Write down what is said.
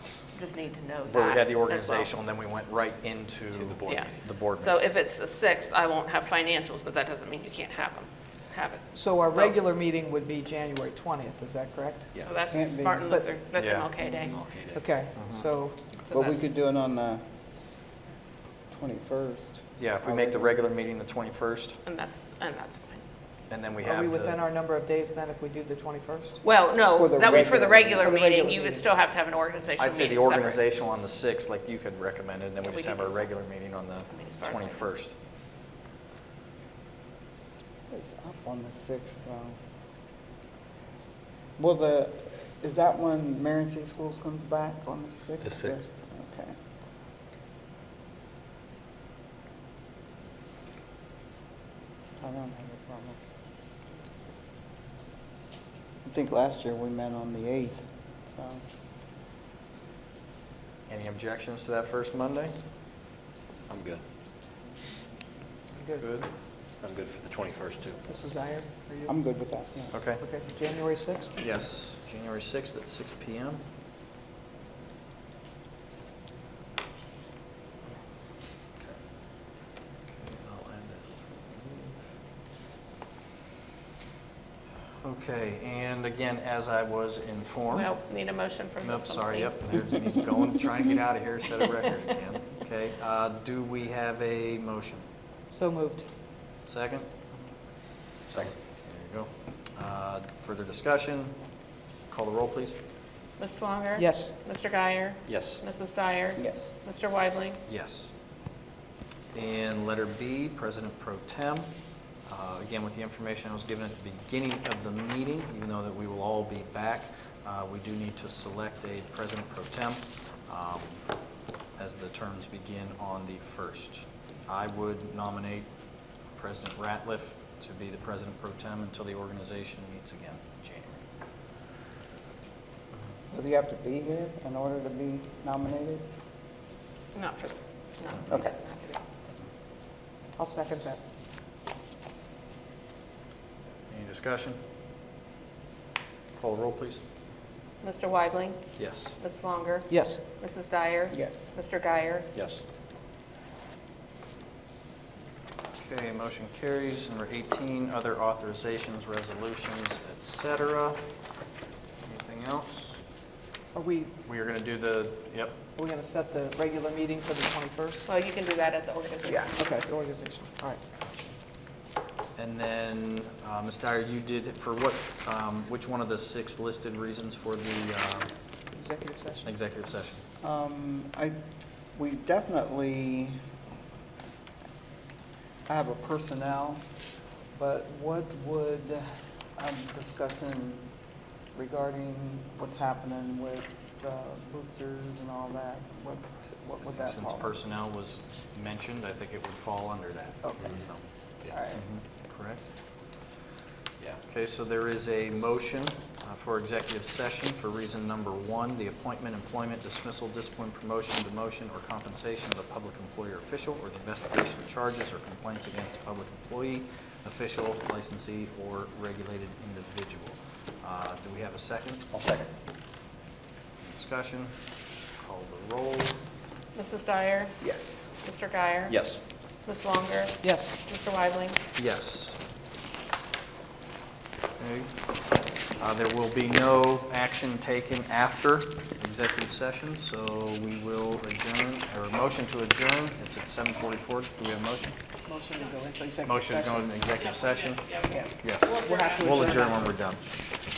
just need to know Mm-hmm. that. Where we had the as well. organizational, and then we went right into. the board Yeah. The board So meeting. if it's the 6th, I won't have financials, but that doesn't mean you can't have them, have it. So our regular meeting would be January 20th, is that correct? So That's Can't be. Martin But- Luther, that's Yeah. MLK Day. Okay, Mm-hmm. so, So But we that's- could do it on the 21st. Yeah, if we make the regular meeting the 21st, And that's, and that's fine. and then we have. are we the- within our number of days then if we do the 21st? Well, no, For the that would, for the regular regular- for the meeting, regular you would meeting. still have to have an organizational I'd meeting say the separate. organizational on the 6th, like you could recommend it, and then we Yeah, we just have could- our regular meeting on the mean, as far as I know. 21st. It's up on the 6th, though. Well, the, is that when Marion City Schools comes back on the 6th? The 6th. Okay. I don't have a problem. I think last year we met on the 8th, so. Any objections to that first Monday? I'm good. Good. I'm good for the 21st, too. Mrs. Dyer, are you? I'm good with that, yeah. Okay. Okay, January 6th? Yes, January 6th at 6 PM. Okay, and again, as I was informed. Well, need a motion for this one, Nope, sorry, please. yep, there's me going, trying to get out of here, set a record again. Okay, uh, do we have a motion? So moved. Second? Second. There you go. Uh, Further discussion? Call the roll, please. Ms. Swanger? Yes. Mr. Guyer? Yes. Mrs. Dyer? Yes. Mr. Weidling? Yes. And letter B, President Pro Tem. Uh, Again, with the information I was given at the beginning of the meeting, even though that we will all be back, uh, we do need to select a President Pro Tem um, as the terms begin on the 1st. I would nominate President Ratliff to be the President Pro Tem until the organization meets again in January. Does he have to be here in order to be nominated? Not for, no. Okay. I'll second that. Any discussion? Call the roll, please. Mr. Weidling? Yes. Ms. Swanger? Yes. Mrs. Dyer? Yes. Mr. Guyer? Yes. Okay, motion carries. Number 18, other authorizations, resolutions, et cetera. Anything else? Are we, We are going to do the, yep, we're going to set the regular meeting for the 21st? Well, you can do that at the organization. Okay, the organization, all right. and then, uh, Ms. Dyer, you did, for what, um, which one of the six listed reasons for the uh, Executive session. executive session? Um, I, we definitely have a personnel, but what would, I'm discussing regarding what's happening with uh, boosters and all that, what, what would that Since fall? personnel was mentioned, I think it would fall under that. Okay. So, Mm-hmm. All Oh. right. Correct? Yeah. Okay, so there is a motion uh, for executive session for reason number one, the appointment, employment, dismissal, discipline, promotion, demotion, or compensation of a public employee or official, or the investigation of charges or complaints against a public employee, official, licensee, or regulated individual. Uh, Do we have a second? I'll second. Discussion? Call the roll. Mrs. Dyer? Yes. Mr. Guyer? Yes. Ms. Swanger? Yes. Mr. Weidling? Yes. Okay. Uh, There will be no action taken after executive session, so we will adjourn, or a motion to adjourn. It's at 7:44. Do we have a motion? Motion to go into executive Motion to go session. into executive session? Yes. We'll have to We'll adjourn when we're done.